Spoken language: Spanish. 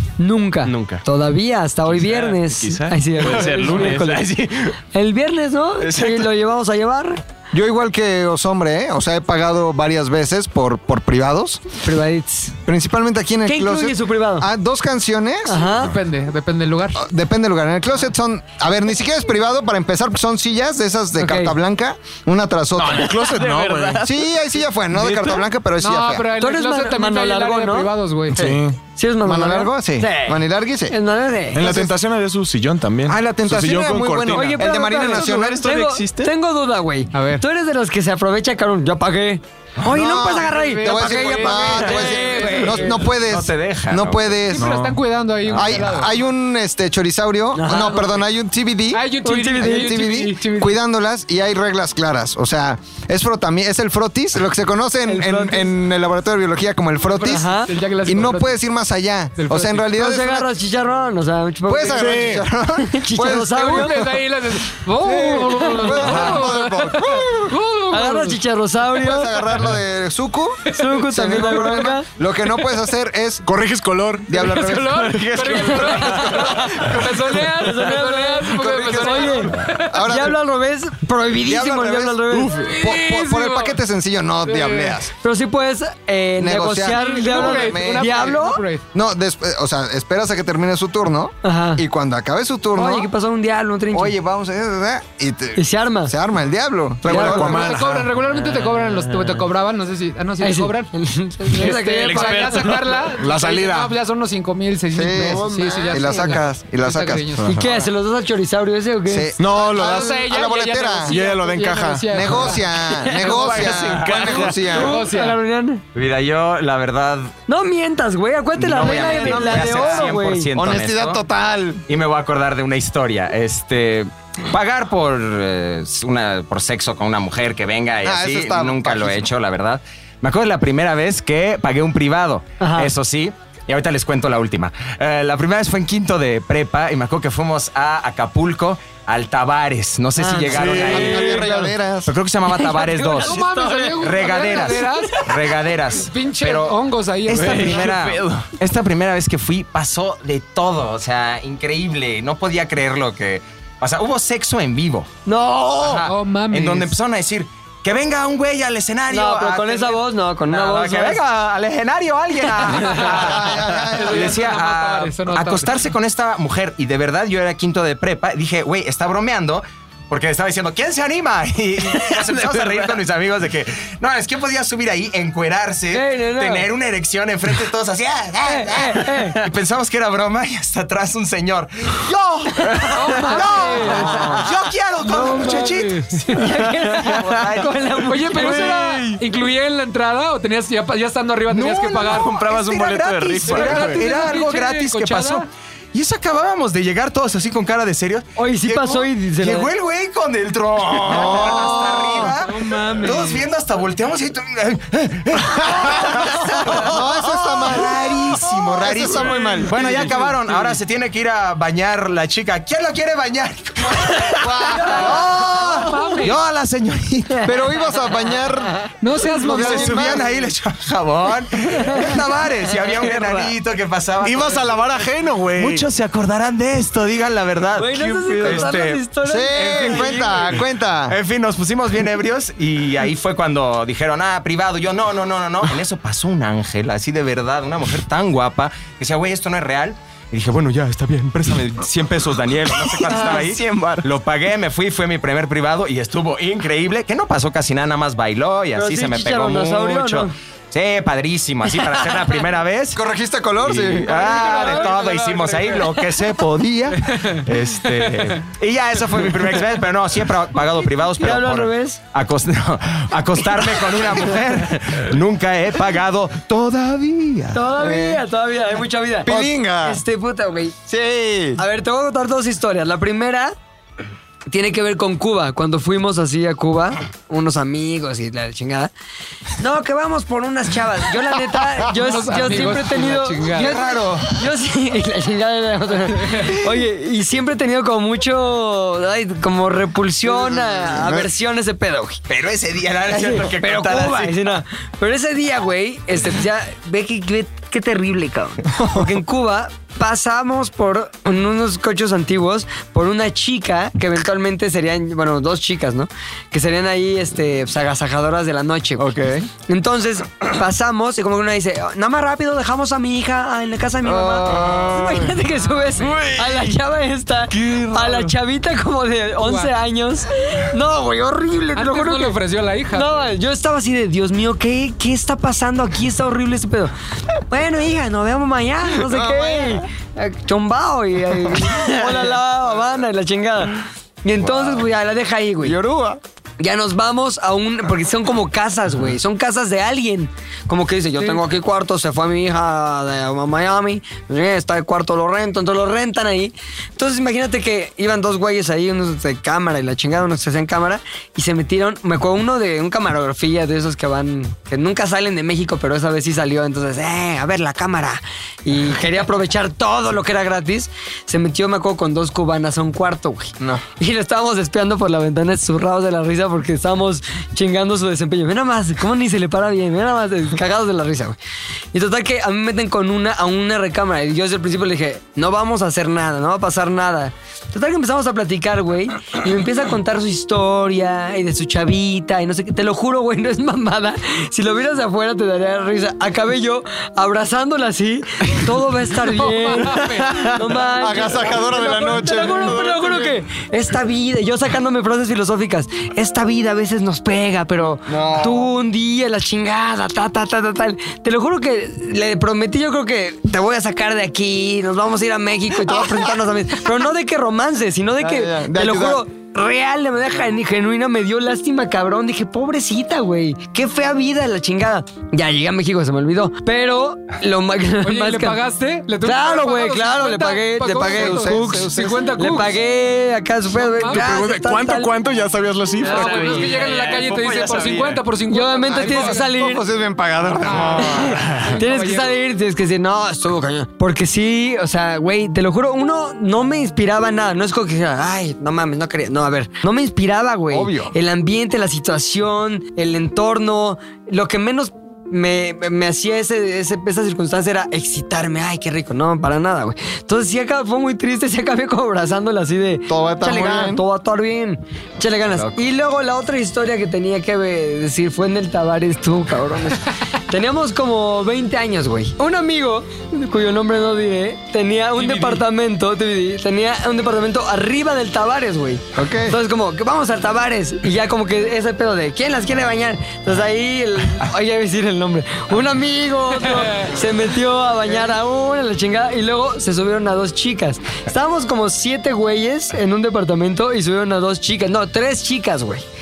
Nunca. Nunca. Todavía, hasta hoy viernes. Quizá. Ay, sí, Puede ser lunes. miércoles. Ay, sí. El viernes, ¿no? Exacto. Sí, lo llevamos a llevar. Yo igual que os hombre, ¿eh? O sea, he pagado varias veces por, por privados. Privaditos. Principalmente aquí en el ¿Qué closet. incluye su privado? Ah, dos canciones. Ajá. Depende, depende del lugar. Depende del lugar. En el closet son. A ver, ni siquiera es privado para empezar, porque son sillas de esas de Ok. carta blanca, una tras otra. No, en el closet no, güey. Sí, ahí sí ya fue, no de carta blanca, pero ahí sí No, ya fue. pero en Tú el eres closet mano- también mano hay el área largo, de ¿no? privados, güey. Sí. ¿Sí es ¿Mano mamá largo? Sí. Manilargui, sí. Es mamá larga. En la tentación había su sillón también. Ah, la Su tentación sillón era con muy bueno. cortina. Oye, el de Marina espérame, Nacional. lugares todavía tengo, existe? Tengo duda, güey. A ver. Tú eres de los que se aprovecha, cabrón. Ya pagué. Oye, no, Ah, No, me puedes agarrar ahí. Te voy a decir, ya por- no, te voy a decir- pagué. no, no puedes. No te deja, No no. puedes. Siempre lo están cuidando ahí. en Hay, cualquier lado. hay un este chorisaurio, Ajá. no, perdón, hay un TBD, Hay un hay TBD, un hay un TBD, TBD, TBD. cuidándolas y hay reglas claras. O sea, es frotami- es el frotis, lo que se conoce en en- en el, laboratorio de biología como el frotis, Ajá. El Jack Lassie y con no frotis. puedes ir más allá. Del O sea, en frotis. realidad No es se una- agarra chicharrón. O sea, chupa- puedes agarrar chicharrón. Puedes- Te Chicharrosaurio. hundes ahí las... ¡Oh! puedes agarrarlo de- Agarra chicharrosaurio. Puedes agarrarlo de Suku. Suku sin también ningún hay bronca. problema. Lo que no puedes hacer es Corriges color. diablo al revés. Color, color. Pezoneas, pezoneas, un poco de Corriges pezoneas. color. Ahora, Diablo al revés, prohibidísimo el diablo al revés. Uf, por, por- por el paquete sencillo no diableas. Pero sí puedes eh, negociar, Negociar. el diablo. Upgrade, un ¿Diablo? upgrade. No, después, o sea, esperas a que termine su turno Ajá. y cuando acabe su turno, Oye, ¿qué oye, pasó? Un diablo, un trinche. vamos a y, te- Y se arma. se arma el diablo. Pero- Regular- Aquaman, te ajá. cobran, regularmente te cobran los te, te cobraban, no sé si, ah no, si Ahí te sí. cobran. Esa que Este, ya para ya pagaste. sacarla. La salida. No, pues ya son unos 5 mil, 6 mil Sí, pesos. Sí, sí, ya y la sí, sacas, y la Está sacas. cariñoso. ¿Y qué? ¿Se los das al chorizaurio ese o qué? Sí. No, lo Ah, das sí. a la boletera. Y ella lo da en ya caja. negocia. Negocia, pagas en negocia, ¿cuál caja. negocia? ¿A la reunión? Mira, yo la verdad No mientas, güey. Acuérdate la no voy a regla mentir, de, la voy a de ser oro, güey. 100% Honestidad honesto. total. Y me voy a acordar de una historia. Este. Pagar por, eh, una, por sexo con una mujer que venga y Ah, así, eso está nunca lo he bajísimo. hecho, la verdad. Me acuerdo de la primera vez que pagué un privado. Ajá. Eso sí. Y ahorita les cuento la última. Eh, la primera vez fue en quinto de prepa y me acuerdo que fuimos a Acapulco, al Tabares. No sé si Ah, llegaron sí. ahí. No había regaderas. Pero creo que se llamaba Tabares 2. No mames, había un- regaderas. había Regaderas. Pinche Pero- hongos ahí. esta güey. primera, esta primera vez que fui pasó de todo, o sea, increíble. No podía creer lo que... O sea, hubo sexo en vivo. ¡No! Ajá. oh, mames. En donde empezaron a decir, que venga un güey al escenario. No, pero a con tener- esa voz, no, con una No, no, voz. que no es- venga al escenario alguien a- Eso y ya decía, suena más a- padre, suena más acostarse padre. con esta mujer. Y de verdad, yo era quinto de prepa. Dije, güey, está bromeando. Porque estaba diciendo, ¿quién se anima? Y nos empezamos a reír con mis amigos de que, no, es que podía subir ahí, encuerarse, Eh, no, no. tener una erección enfrente de todos así. ah, ah, ah". Y pensamos que era broma y hasta atrás un señor. ¡Yo! ¡Yo! ¡Yo quiero con un muchacho! Con la- Oye, pero eso era. ¿Incluía en la entrada o tenías ya, pa- ya estando arriba tenías que pagar? comprabas un boleto de rifa. era Era, gratis, era algo pinche gratis que cochada. pasó. Y eso acabábamos de llegar todos así con cara de serio. Oye, sí pasó y se la- Llegó el güey con el tron hasta arriba. No mames. Todos viendo hasta volteamos y ahí tú- No, eso está mal. rarísimo, rarísimo. está muy mal. Bueno, ya acabaron. Ahora se tiene que ir a bañar la chica. ¿Quién lo quiere bañar? ¡Oh! mames. Yo a la señorita. Pero ibas a bañar. No seas Lo Y de mamón. se alguien subían más. ahí, le echaban jabón. Tavares, y había un granito que pasaba. Ibas a lavar ajeno, güey. Muchos se acordarán de esto, digan la verdad. Güey, no sé si Este, contar las historias. Sí, cuenta, Ah. cuenta. en fin, nos pusimos bien ebrios y ahí fue cuando dijeron, ah, privado. Yo, no, no, no, no, no. En eso pasó un ángel, así de verdad, una mujer tan guapa, que decía, güey, esto no es real. Y dije, bueno, ya, está bien, préstame 100 pesos, Daniel. No sé cuánto estaba ahí. Lo pagué, me fui, fue mi primer privado y estuvo increíble. Que no pasó casi nada, nada más bailó y Pero así sí, se me pegó chicharronosaurio, mucho. ¿no? Sí, padrísimo, así para hacer la primera vez. ¿Corregiste color? Sí. Y- ah, de todo hicimos ahí lo que se podía. Este, y ya, esa fue mi primera experiencia, pero no, siempre he pagado privados. ¿Y Pero hablo al por revés? acos- no, acostarme con una mujer, nunca he pagado todavía. Todavía, todavía, hay mucha vida. Pilinga. Este puta, güey. Sí. A ver, te voy a contar dos historias. La primera tiene que ver con Cuba. Cuando fuimos así a Cuba, unos amigos y la chingada. No, que vamos por unas chavas. Yo, la neta, yo, Unos yo amigos siempre he y la tenido. chingada. Yo, Qué Yo sí. y la chingada era otra. Oye, y siempre he tenido como mucho. ay, como repulsión a, a versiones de pedo, güey. Pero ese día era cierto que Pero contar Cuba, así. y si no. Pero ese día, güey, este, pues ya ve que, que- qué terrible, cabrón. Porque en Cuba pasamos por en unos cochos antiguos por una chica que eventualmente serían, bueno, dos chicas, ¿no? Que serían ahí, este, pues, agasajadoras de la noche. güey. Ok. Entonces pasamos y como que una dice, "Ah, nada más rápido dejamos a mi hija ah, en la casa de mi mamá. Imagínate que subes a la chava esta, a la chavita como de 11 Guau. años. No, güey, horrible. te Antes lo juro no le que- ofreció a la hija. no, yo estaba así de, Dios mío, ¿qué, ¿qué está pasando aquí? Está horrible este pedo. Bueno, hija, nos vemos mañana, no sé qué. Eh, Chombao y, eh, hola la Habana y la chingada. Y entonces, güey, ya la deja ahí, güey. Yoruba. Ya nos vamos a un. Porque son como casas, güey. Son casas de alguien. Como que dice, yo tengo aquí cuarto, se fue mi hija de- a Miami. eh, Está el cuarto, lo rento. Entonces lo rentan ahí. Entonces imagínate que iban dos güeyes ahí, unos de cámara y la chingada, unos que hacían cámara. Y se metieron. Me acuerdo uno de un camarografía de esos que van. Que nunca salen de México, pero esa vez sí salió. Entonces, eh, a ver la cámara. Y quería aprovechar todo lo que era gratis. Se metió, me acuerdo, con dos cubanas a un cuarto, güey. No. Y lo estábamos espiando por la ventana, zurrados de la risa, porque estábamos chingando su desempeño. Mira más, cómo ni se le para bien, mira más, eh, cagados de la risa, güey. Y total que a mí me meten con una, a una recámara. Y yo desde el principio le dije, no vamos a hacer nada, no va a pasar nada. Total que empezamos a platicar, güey. Y me empieza a contar su historia y de su chavita y no sé qué. Te lo juro, güey, no es mamada. Si lo vieras de afuera te daría risa. Acabé yo abrazándola así, todo va a estar bien. No mames. Agasajadora de Te lo la juro, te lo noche. juro, te lo juro que esta vida, yo sacándome frases filosóficas, esta vida a veces nos pega, pero tú un día la chingada, ta, ta, ta, ta, tal. Te lo juro que le prometí, yo creo que te voy a sacar de aquí, nos vamos a ir a México y te voy a presentarnos a mí. Pero no de que romance, sino de que, ya, de te lo ayudar. juro, real, de manera gen- genuina, me dio lástima, cabrón. Dije, pobrecita, güey, qué fea vida la chingada. Ya llegué a México, se me olvidó. Pero lo ma- más, Oye, ¿y ¿le que- pagaste? ¿Le tuviste que Claro, haber güey, pagado claro, le 50? pagué, le Pagó pagué 50 sus cooks, cooks. 50 Le cooks. pagué acá su pedo. mames. gracias, Pregunta, tal, ¿Cuánto, tal. cuánto? Ya sabías la No, cifra. pero es que llegan a la calle y te dicen por 50, por 50. Y obviamente tienes que salir. Pues es bien pagador. Tienes que caballero. salir, tienes que decir, no, estuvo cañón. Porque sí, o sea, güey, te lo juro, uno no me inspiraba nada. No es como que dijera, ay, no mames, no quería. No, a ver, no me inspiraba, güey. Obvio. El ambiente, la situación, el entorno, lo que menos. Me, me hacía ese, ese- esa circunstancia era excitarme. Ay, qué rico. No, para nada, güey. Entonces, sí, acá fue muy triste. Sí, acabé como abrazándola así de. Todo va a estar "Échale muy ganas, bien". todo va a estar bien. Échale eh, ganas. Y luego la otra historia que tenía que ve- decir fue en el Tabares, tú, cabrones. Teníamos como 20 años, güey. Un amigo, cuyo nombre no diré, tenía un departamento, DVD, tenía un departamento arriba del Tabares, güey. Ok. Entonces, como, que vamos al Tabares. Y ya, como que ese pedo de, ¿quién las quiere bañar? Entonces ahí, el, ay, ya iba a decir el nombre. Un amigo otro, se metió a bañar a una, la chingada. Y luego se subieron a dos chicas. Estábamos como siete güeyes en un departamento y subieron a dos chicas. No, tres chicas, güey.